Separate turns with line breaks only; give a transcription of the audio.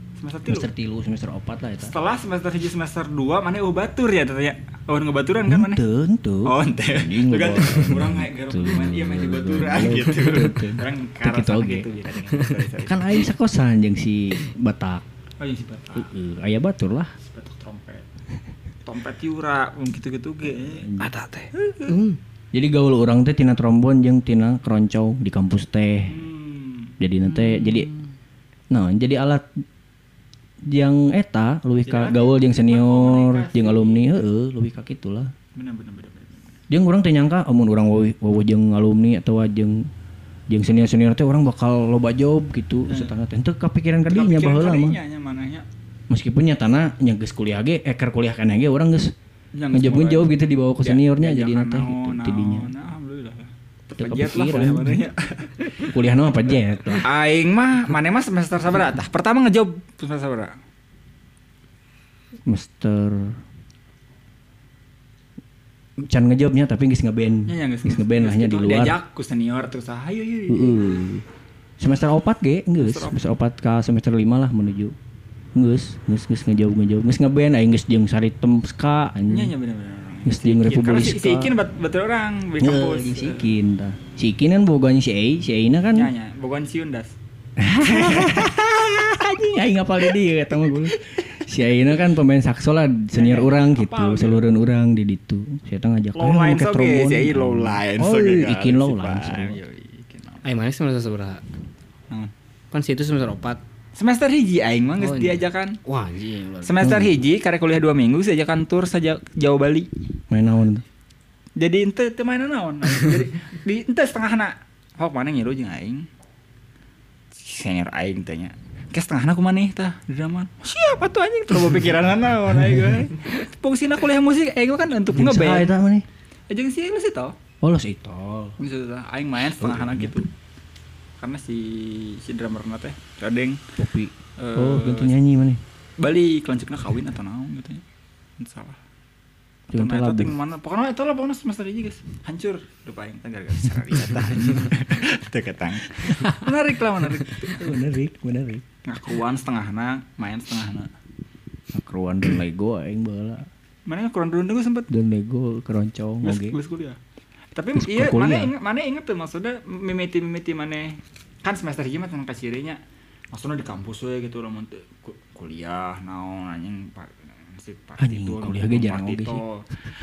semester tilu
semester tilu semester opat lah itu
setelah semester hiji semester dua mana eueuh batur ya tanya oh ngebaturan kan mana
Henteu, henteu.
Oh, ente.
Anjing,
Juga
gua-
kurang naik garuk
Tuh.
main iya main di baturan
Tuh.
gitu.
Tuh.
Orang
Tuh,
karena
gitu oge.
gitu. jadi. Sorry, sorry.
kan aing sekosan jeung si Batak.
Oh, yang si batak.
Heeh, aya batur lah.
Si batak trompet. Trompet Yura, um, gitu-gitu ge.
Ada teh.
Jadi gaul orang teh tina trombon jeung tina keroncong di kampus teh.
Hmm.
Jadi nanti jadi nah jadi alat yang eta leuwih ka gaul jeung senior, jeung alumni, heeh, leuwih ka kitu lah.
Benar benar benar. benar.
Jeung urang teh nyangka amun urang wawe wawe jeung alumni atawa jeung jeung senior-senior teh orang bakal loba job gitu setengah teh. Henteu kapikiran ka
Hmm. Kepikiran
dinya Kan baheula mah.
kadinya nya mananya.
meskipun nyata na nya geus kuliah ge eh keur kuliah kana ge urang geus
Yang
ngejawab
semua-
jawab gitu dibawa ke
Ya,
seniornya
ya
jadi
jangan
nata gitu
naon,
tidinya
naon. Nah, Alhamdulillah.
Teu
Pegiat lah
kepikiran.
kuliah mananya.
kuliah nama apa jet lah
Aing mah, mana mah semester sabaraha? Tah, pertama ngejob semester sabaraha?
Mister can ngejawabnya tapi geus ngeband
Nya yang Ya, geus
geus ngeband lah nya di
gitu,
luar
Diajak ku senior terus ah ayo ayo. ayo.
Heeh. semester opat ge geus semester opat ka semester lima lah menuju geus geus geus ngejawab ngejawab geus ngeband aing geus jeung sari temska
Nya
anjing
nya benar-benar.
geus jeung
Iya, Karena si,
republika
si Ikin bat, batur orang di
Ya,
kampus. Iya,
jeung si Ikin tah. Si Ikin kan boganya si Ei, si Eina kan
Nya nya, bukan si Undas.
anjing aing ngapal dia kata mah gue. Si Aina kan pemain sakso lah senior orang gitu, seluruh orang di ditu. Saya tengah ngajak "Ah,
Low
"Ayo,
lines
pakai
oke,
trombon."
si Ei low lines
Oh,
oge kan,
ikin iya. low
si
lines.
Pan, yo, Ikin low.
Ayo mana semester seberapa?
Naon?
Kan situ semester 4.
Nah, Semester hiji aing mah geus
Oh, iya.
diajakan.
Wah, anjing. luar
Semester
Hmm.
hiji karek kuliah 2 minggu diajakan tur saja Jawa Bali.
Main naon tuh?
Jadi ente teu mainan naon. Jadi di ente setengahna hok mana ngilu jeung aing. Senior aing tanya. Ke setengahna kumaneh tah di Daman. Siapa tuh anjing terlalu pikiran naon aing we. Fungsina kuliah musik aing mah kan untuk
Jeung saha
ngeband. Eh,
eta mah nih?
Jeung si lu sih tau.
Oh, los itol.
Maksudnya aing main setengah anak gitu. Karena si si drummer na teh Radeng
Kopi.
Eh,
Oh, ganti nyanyi mana? nih?
Bali lanjutnya kawin atau naon gitu ya. Nggak Salah. Atau
Jangan
nah,
telat,
eta ting
Bu.
mana? Pokoknya itu lah pokoknya semester ini guys. Hancur hidup aing teh gara-gara secara wisata. Teu ketang. Menarik lah menarik.
Menarik, menarik.
Ngakuan setengahna, main setengahna.
Keruan dan Lego aing baheula.
Mana kurang dulu gue sempet
Dan Lego keroncong
Geus-
oge.
geus kuliah. Tapi
Geus
iya
kuliah.
mana ingat mana ingat tuh maksudnya mimiti-mimiti mana kan semester hiji mah tentang kasirinya maksudnya di kampus we gitu lah mun teu ku- kuliah naon anjing pa- si partitur
Anjing, kuliah ge jarang oge sih.
partitur,